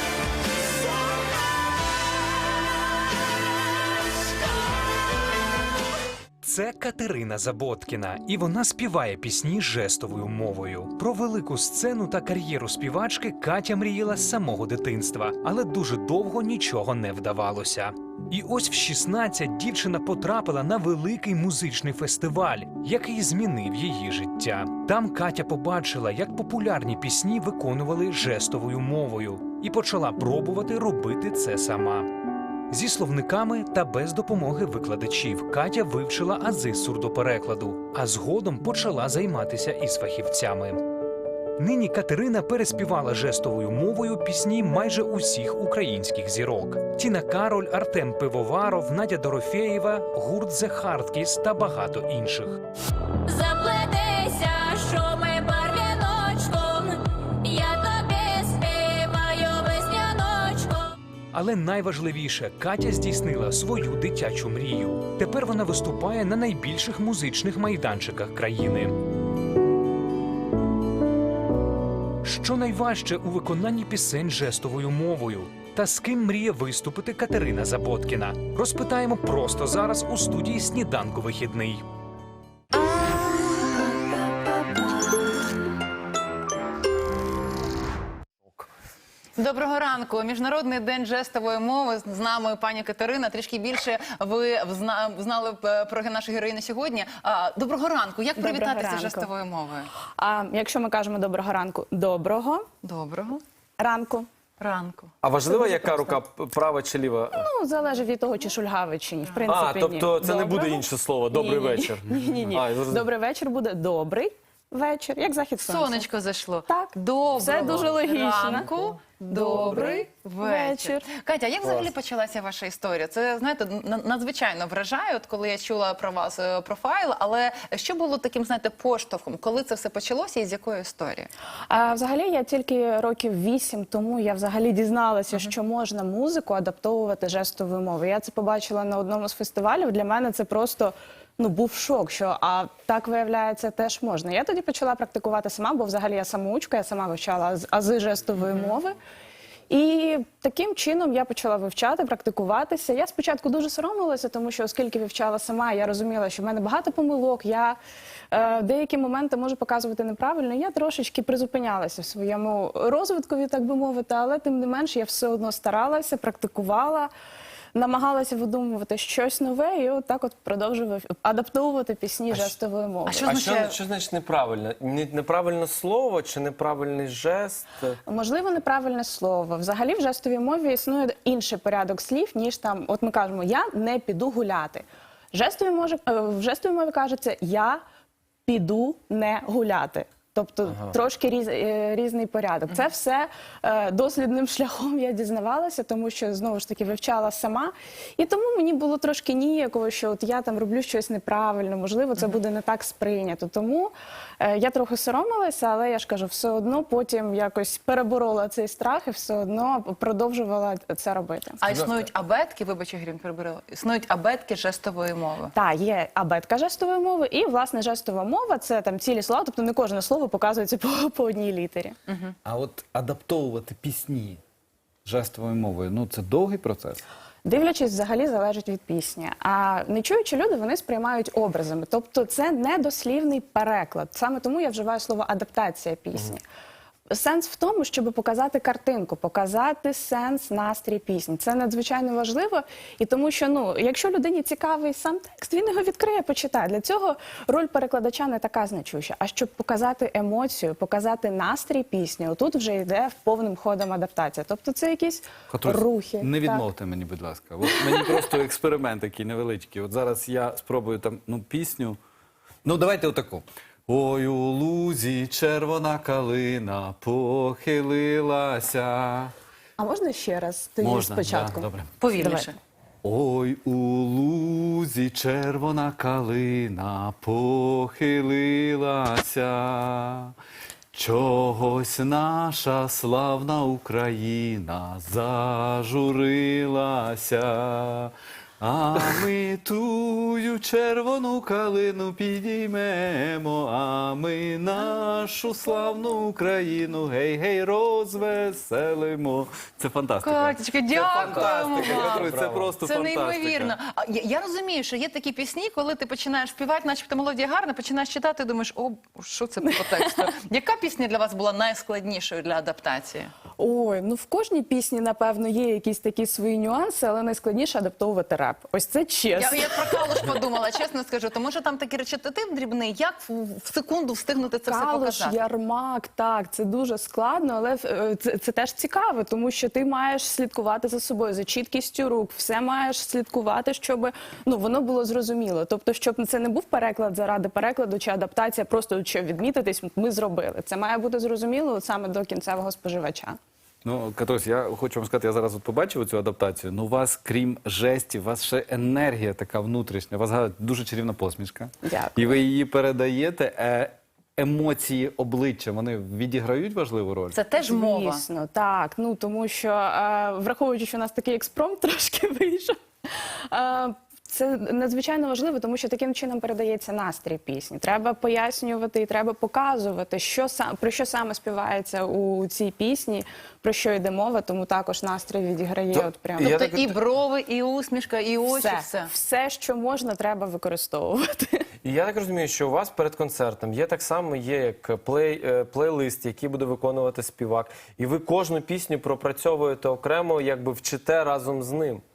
Це Катерина Заботкіна, і вона співає пісні жестовою мовою. Про велику сцену та кар'єру співачки Катя мріяла з самого дитинства, але дуже довго нічого не вдавалося. І ось в 16 дівчина потрапила на великий музичний фестиваль, який змінив її життя. Там Катя побачила, як популярні пісні виконували жестовою мовою, і почала пробувати робити це сама. Зі словниками та без допомоги викладачів Катя вивчила ази сурдоперекладу, а згодом почала займатися із фахівцями. Нині Катерина переспівала жестовою мовою пісні майже усіх українських зірок: Тіна Кароль, Артем Пивоваров, Надя Дорофєєва, гурт The Hardkiss та багато інших. Заплетися, що ми барвіночком, Але найважливіше, Катя здійснила свою дитячу мрію. Тепер вона виступає на найбільших музичних майданчиках країни. Що найважче у виконанні пісень жестовою мовою? Та з ким мріє виступити Катерина Заботкіна? Розпитаємо просто зараз у студії Сніданку вихідний. Доброго ранку. Міжнародний день жестової мови. З нами пані Катерина. Трішки більше ви знали е, про нашу героїню сьогодні. Доброго ранку. Як привітатися жестовою мовою? А якщо ми кажемо доброго ранку, доброго Доброго ранку. ранку. А важлива яка рука права чи ліва? Ну залежить від того, чи шульгавий, чи ні. В принципі, А, тобто ні. це не буде інше слово. Добрий Ні-ні-ні. вечір. Ні, ні, ні. А. Добрий вечір буде добрий вечір, як захід сонця. Сонечко зайшло. Так. Доброго Все дуже логічно. ранку. Добрий вечір. вечір. Катя, як взагалі почалася ваша історія? Це знаєте, на- надзвичайно вражає, от коли я чула про вас е, профайл. Але що було таким, знаєте, поштовхом, коли це все почалося і з якої історії? А, взагалі, я тільки років вісім тому я взагалі дізналася, що можна музику адаптовувати жестовою мовою. Я це побачила на одному з фестивалів. Для мене це просто. Ну, був шок, що а так виявляється, теж можна. Я тоді почала практикувати сама, бо взагалі я самоучка, я сама вивчала аз- ази жестової мови. І таким чином я почала вивчати, практикуватися. Я спочатку дуже соромилася, тому що оскільки вивчала сама, я розуміла, що в мене багато помилок. Я е, деякі моменти можу показувати неправильно. Я трошечки призупинялася в своєму розвиткові, так би мовити, але тим не менш я все одно старалася, практикувала. Намагалася видумувати щось нове, і от так от продовжував адаптовувати пісні жестової мови. А що А означає? що, що значить неправильно? Не- Неправильне слово чи неправильний жест? Можливо, неправильне слово. Взагалі в жестовій мові існує інший порядок слів, ніж там, от ми кажемо, я не піду гуляти. Жестові може, е, в жестовій мові кажеться я піду не гуляти. Тобто трошки різ, е, різний порядок. Це все е, дослідним шляхом я дізнавалася, тому що знову ж таки вивчала сама. І тому мені було трошки ніяково, що от я там роблю щось неправильно, можливо, це буде не так сприйнято. Тому е, я трохи соромилася, але я ж кажу, все одно потім якось переборола цей страх і все одно продовжувала це робити. А існують абетки, вибачте, Грім перебирала. Існують абетки жестової мови. Так, є абетка жестової мови, і власне жестова мова це там цілі слова, тобто не кожне слово показується по, по одній літері. А от адаптовувати пісні жестовою мовою, ну це довгий процес. Дивлячись, взагалі залежить від пісні. А нечуючі люди вони сприймають образами. Тобто це не дослівний переклад. Саме тому я вживаю слово адаптація пісні. Сенс в тому, щоб показати картинку, показати сенс, настрій пісні. Це надзвичайно важливо. І тому, що ну, якщо людині цікавий сам текст, він його відкриє, почитає. Для цього роль перекладача не така значуща. А щоб показати емоцію, показати настрій пісні, отут вже йде повним ходом адаптація. Тобто це якісь Котрусь, рухи. Не Так. мені, будь ласка. От мені просто експеримент такий невеличкий. От зараз я спробую там ну, пісню. Ну, давайте отаку. Ой, у лузі червона калина похилилася. А можна ще раз? Тоді Можна, спочатку. да, добре. Повільніше. Ой, у лузі червона калина похилилася. Чогось наша славна Україна зажурилася. А ми тую червону калину підіймемо, а ми нашу славну Україну гей-гей розвеселимо. Це фантастика. Катечка, дякуємо. Я вам. Це просто Це фантастика. неймовірно. А я, я розумію, що є такі пісні, коли ти починаєш співати, начебто мелодія гарна, починаєш читати, думаєш, о, що це по тексту? Яка пісня для вас була найскладнішою для адаптації? Ой, ну в кожній пісні, напевно, є якісь такі свої нюанси, але найскладніше адаптовувати реп. Ось це чесно. я про калуш подумала, чесно скажу, тому що там такий речитатив дрібний, як в, в секунду встигнути це все Калуш, показати? ярмак, так, це дуже складно, але е, це, це теж цікаво, тому що ти маєш слідкувати за собою, за чіткістю рук, все маєш слідкувати, щоб ну воно було зрозуміло. Тобто, щоб це не був переклад заради перекладу чи адаптація, просто щоб відмітитись, ми зробили. Це має бути зрозуміло саме до кінцевого споживача. Ну, Катрусь, я хочу вам сказати, я зараз от побачив цю адаптацію. Ну, у вас, крім жестів, у вас ще енергія така внутрішня. У вас дуже чарівна посмішка. Дякую. І ви її передаєте. Е, емоції обличчя вони відіграють важливу роль. Це теж мова. Звісно, так. Ну тому що е, враховуючи, що у нас такий експромт трошки вийшов. Е, це надзвичайно важливо, тому що таким чином передається настрій пісні. Треба пояснювати і треба показувати, що сам про що саме співається у цій пісні, про що йде мова. Тому також настрій відіграє. То- от прямо Тобто так- і брови, і усмішка, і очі, все, все. все, що можна, треба використовувати. І я так розумію, що у вас перед концертом є так само є як плей, е, плейлист, який буде виконувати співак, і ви кожну пісню пропрацьовуєте окремо, якби вчите разом з ним.